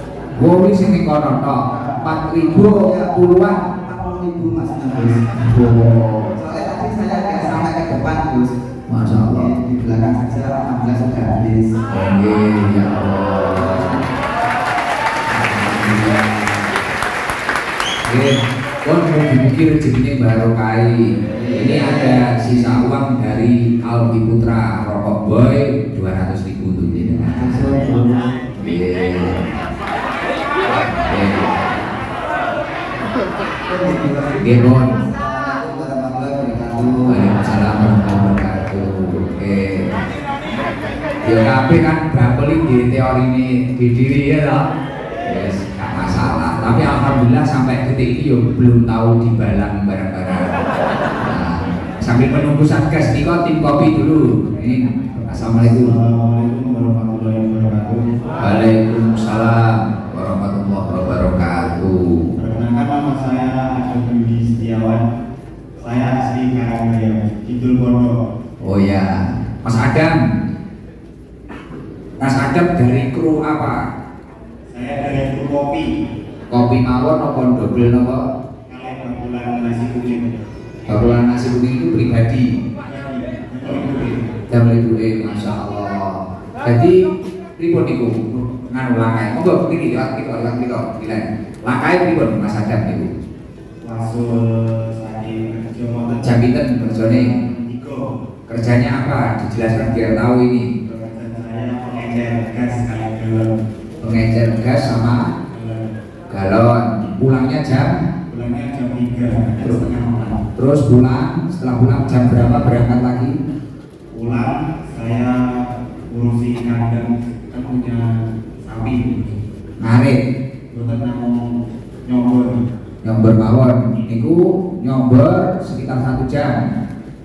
Ini sini kono tok. Empat ribu puluhan. Empat puluh ribu mas. Soalnya tadi saya nggak sampai ke depan Gus. Masya Allah. Di belakang saja alhamdulillah sudah habis. Oke, ya Allah. Oke, kon rezekinya barokai. Ini ada sisa uang dari Aldi Putra Rokok Boy 200 ribu tuh ini. Oke. Oke, Bon. Waalaikumsalam warahmatullahi wabarakatuh. Oke. Ya kan di teori ini di diri ya toh. Tapi alhamdulillah sampai detik ini yo belum tahu dibalang barang-barang. Nah, sambil menunggu satgas Niko tim kopi dulu. Ini Assalamualaikum. Assalamualaikum warahmatullahi wabarakatuh. Waalaikumsalam warahmatullahi wabarakatuh. Perkenalkan nama saya Budi Setiawan. Saya asli Kidul Bondo. Oh ya, Mas Adam. Mas Adam dari kru apa? Saya dari Kru Kopi. Kopi mawon apa double napa? Kalian bulan nasi kuning. Nasi kuning itu pribadi. Jam ibu eh, masya Allah. Jadi pripun niku nganu langkai. Monggo niki liwat kita liwat kita bilang. Langkai pripun Mas Adam niku? Wasul saking kerja motor. Jam pinten kerjane? Iko. Kerjanya apa? Dijelaskan biar tahu ini. Pengecer gas. Pengecer gas sama Galon. Pulangnya jam Pulangnya jam 3 Terus. terus pulang. Setelah pulang jam berapa berangkat lagi? Pulang saya urusi kandang kan punya sapi. Bukan mau nyobor. Mawon. Niku nyomber sekitar satu jam.